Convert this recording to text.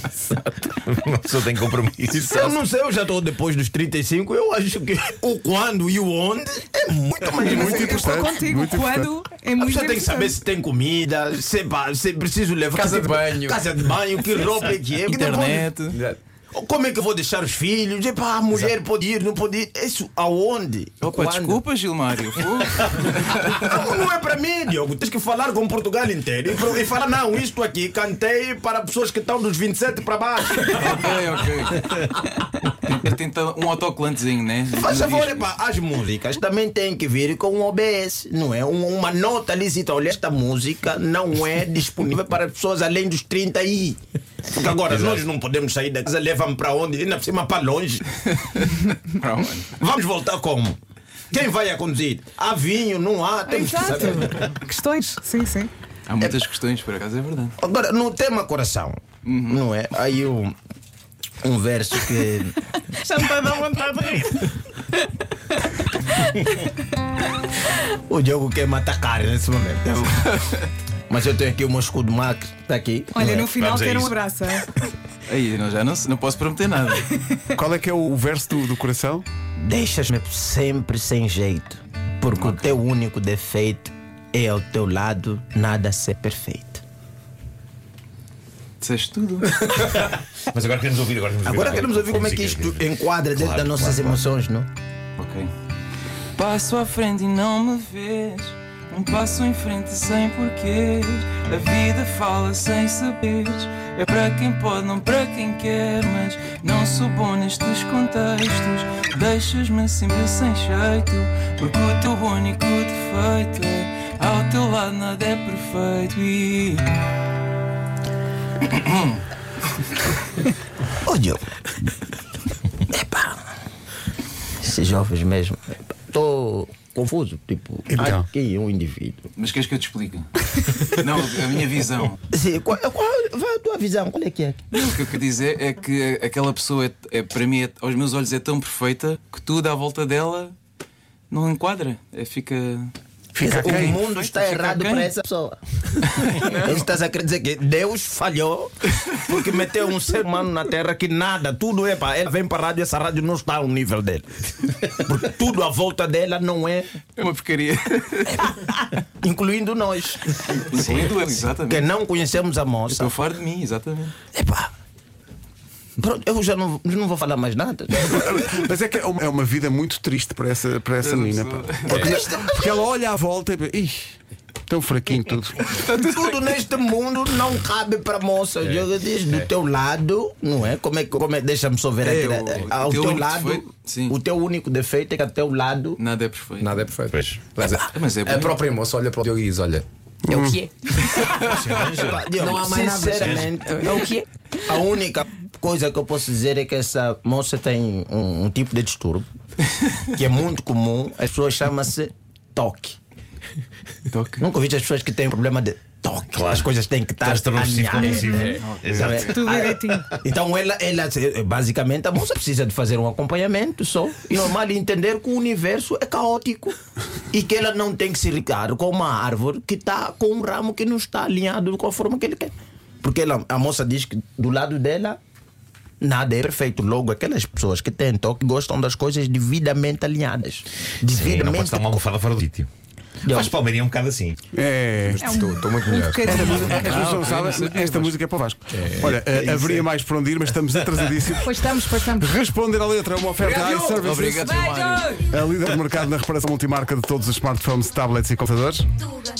Uma pessoa tem compromisso. eu não sei, eu já estou depois dos 35, eu acho que o quando e o onde é muito mais Mas Muito importante. eu estou importante, contigo. muito quando é A muito pessoa tem que saber importante. se tem comida, se, pá, se é preciso levar tipo, Casa de banho. casa de banho, que roupa é que é, porque não pode- Internet. Como é que eu vou deixar os filhos? Epá, a mulher pode ir, não pode ir. Isso aonde? Opa, Quando? desculpa, Gilmário. Pô, Não, não é para mim, Diogo. Tens que falar com Portugal inteiro. E pro- E falar, não, isto aqui cantei para pessoas que estão dos 27 para baixo. ok, ok. Ele tenta um autocolantezinho, né? Faz No favor, disco. pá, as músicas também têm que vir com um OBS, não é? Um- Uma nota lícita. Olha, esta música não é disponível para pessoas além dos 30 aí. Porque agora nós não podemos sair da casa, leva-me para onde? Ainda por cima para longe. Pronto. Vamos voltar como? Quem vai a conduzir? Há vinho, não há, temos que saber. Exato. Questões. Sim, sim. Há muitas questões, por acaso, é verdade. Agora, no tema coração, não é? Aí um, um verso que. Já me está a dar vontade de rir. o Diogo quer me atacar nesse momento. Mas eu tenho aqui o meu escudo Mac, está aqui. Olha, não no é? final Vamos a quero um isso. abraço. é? Aí, não, já não, não posso prometer nada. Qual é que é o verso do, do coração? Deixas-me sempre sem jeito, porque o teu único defeito é ao teu lado nada ser perfeito. Disseste tudo. Mas agora queremos ouvir. Agora queremos ouvir, Agora queremos ouvir como é que isto enquadra dentro Claro, das nossas emoções, não? Ok. Passo à frente e não me vês. Um passo em frente sem porquês. A vida fala sem saberes. É para quem pode, não para quem quer. Mas não sou bom nestes contextos. Deixas-me sempre sem jeito. Porque o teu único defeito é. Ao teu lado nada é perfeito. E. Ô Diogo. Epá. Esses jovens mesmo. Estou confuso. Tipo, Então. aqui um indivíduo. Mas queres que eu te explique? não, a minha visão. Sim, qual, é, qual, vai a tua visão? Qual é que é? O que eu quero dizer é que aquela pessoa, é, é- para mim, é- aos meus olhos, é tão perfeita que tudo à volta dela não enquadra. É, fica. Fica o quem? mundo está Fica errado quem? para essa pessoa. Estás a querer dizer que Deus falhou porque meteu um ser humano na Terra que nada, tudo é para. Ela vem para a rádio e essa rádio não está ao nível dele. Porque tudo à volta dela não é, É uma porcaria. incluindo nós, Incluindo eu, que exatamente. não conhecemos a moça. Estou a falar de mim, exatamente. Epá. Pronto, eu já não, eu não vou falar mais nada. Mas é que é uma, é uma vida muito triste para essa, para essa Essa menina. pessoa. pá. É Porque, porque ela olha à volta e. pensa, Ih, tão fraquinho tudo. Tudo neste mundo não cabe para moça. É. Eu diz do teu lado, não é? Como é que. Como é, Deixa-me só ver É, aqui. né? o- o Ao teu teu, único lado, defeito, sim. o teu único defeito é que ao teu lado. Nada é perfeito. Nada é perfeito. Pois. Mas é- Mas é a bonito. própria moça olha para o Diogo e diz: olha, é o que é. Pá, Diogo, Não há mais nada. sinceramente, É o que é. a única coisa que eu posso dizer é que essa moça tem um, um tipo de distúrbio que é muito comum. As pessoas chamam-se toque. Toque. Nunca ouvi as pessoas que têm problema de toque. Claro. As coisas têm que estar Estás estabelecido como alinhadas. né? possível. Sabe? Ah, Exato. Tudo direitinho. Então ela, ela basicamente a moça precisa de fazer um acompanhamento só e normal entender que o universo é caótico e que ela não tem que se ligar com uma árvore que está com um ramo que não está alinhado com a forma que ele quer. Porque ela- a moça diz que do lado dela nada é perfeito. Logo, aquelas pessoas que têm toque gostam das coisas devidamente alinhadas. Sim, não pode estar uma Devidamente. almofada fora do sítio. Faz palmeirinha um bocado assim. É. Estou muito um melhor. Esta bocadinho. música, as pessoas é não sabem, esta música é para o Vasco. Olha, eh, haveria mais para onde ir, mas estamos atrasadíssimos. Pois estamos, pois estamos. Responder à letra é uma oferta à iServices, Obrigado, Beijos! a líder de mercado na reparação multimarca de todos os smartphones, tablets e computadores.